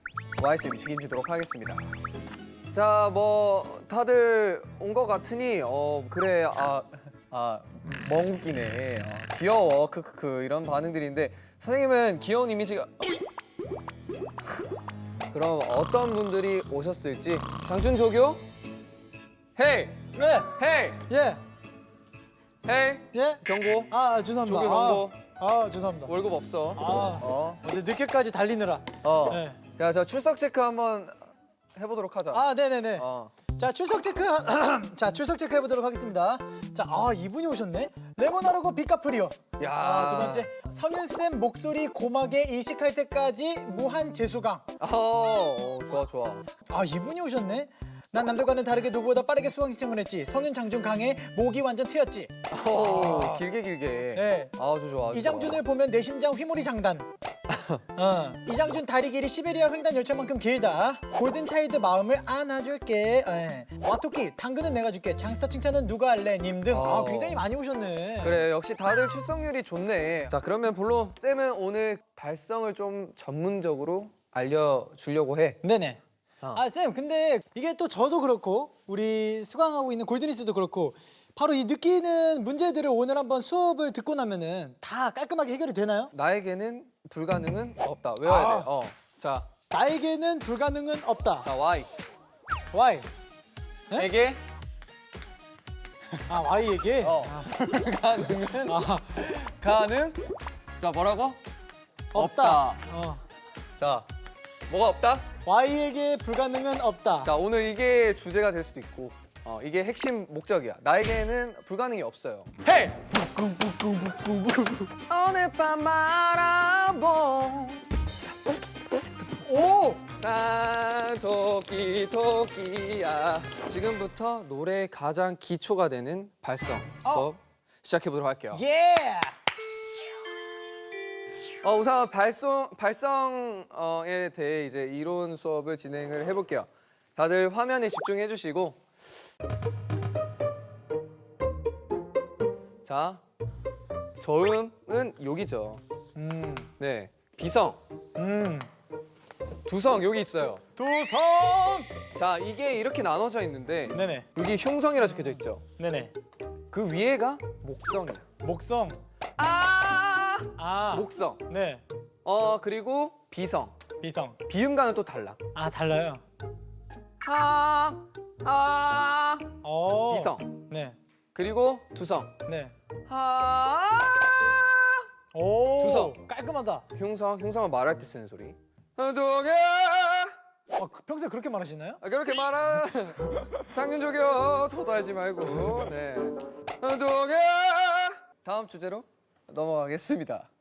와이쌤이 책임지도록 하겠습니다. 자, 뭐 다들 온 것 같으니 어 그래 아, 아 멍 웃기네 어, 귀여워 크크크 이런 반응들인데 선생님은 귀여운 이미지가 그럼 어떤 분들이 오셨을지 장준 조교 헤이 네. 헤이 예. 헤이 예. 경고 아, 죄송합니다. 조교 경고 아, 아, 죄송합니다. 월급 없어 아, 어 어제 늦게까지 달리느라. 어. 네. 야, 자 출석 체크 한번 해보도록 하자. 아, 네, 네, 네. 어. 자, 출석 체크. 자, 출석 체크 해 보도록 하겠습니다. 자, 아, 이분이 오셨네. 레모나르고 비카프리오. 야. 아, 두 번째. 성윤 쌤 목소리 고막에 이식할 때까지 무한 재수강. 어, 어, 좋아, 좋아. 아, 이분이 오셨네. 난 남들과는 다르게 누구보다 빠르게 수강 신청을 했지. 성윤 장준 강해 목이 완전 트였지. 오, 길게 길게. 네. 아주 좋아. 아주 이장준을 보면 내 심장 휘몰이 장단. 어. 이장준 다리 길이 시베리아 횡단 열차만큼 길다. 골든 차일드 마음을 안아줄게. 에. 와토키 당근은 내가 줄게. 장스타 칭찬은 누가 할래? 님 등. 아 어. 굉장히 많이 오셨네. 그래, 역시 다들 출석률이 좋네. 자, 그러면 물론 쌤은 오늘 발성을 좀 전문적으로 알려주려고 해. 네네. 어. 아 쌤, 근데 이게 또 저도 그렇고 우리 수강하고 있는 골드니스도 그렇고 바로 이 느끼는 문제들을 오늘 한번 수업을 듣고 나면은 다 깔끔하게 해결이 되나요? 나에게는 불가능은 없다. 외워야 아. 돼. 어. 자, 나에게는 불가능은 없다. 자, Y. Y. 네? 에게 아 Y에게. 어. 불가능은 가능. 자, 뭐라고? 없다. 어. 자, 뭐가 없다? Y에게 불가능은 없다. 자 오늘 이게 주제가 될 수도 있고 어, 이게 핵심 목적이야 나에게는 불가능이 없어요 헤이! 오늘 밤 바라보 오! 산 토끼 토끼야 지금부터 노래의 가장 기초가 되는 발성 수업 시작해 보도록 할게요 예! 어, 우선 발성 발성에 대해 이제 이론 수업을 진행을 해볼게요. 다들 화면에 집중해 주시고 자 저음은 여기죠. 음. 네 비성 음. 두성 여기 있어요. 두성! 자 이게 이렇게 나눠져 있는데 네네. 여기 흉성이라 적혀져 있죠. 네네. 그 위에가 목성이야. 목성. 아 아. 목성. 네. 어 그리고 비성. 비성. 비음가는 또 달라. 아, 달라요. 아, 아, 어. 비성. 네. 그리고 두성. 네. 아, 오. 두성. 깔끔하다. 흉성, 흉성은 말할 때 쓰는 소리. 두개. 아, 그- 평소에 그렇게 말하시나요? 아, 그렇게 말하. 장윤조교 토달지 말고. 네. 두개. 다음 주제로 넘어가겠습니다.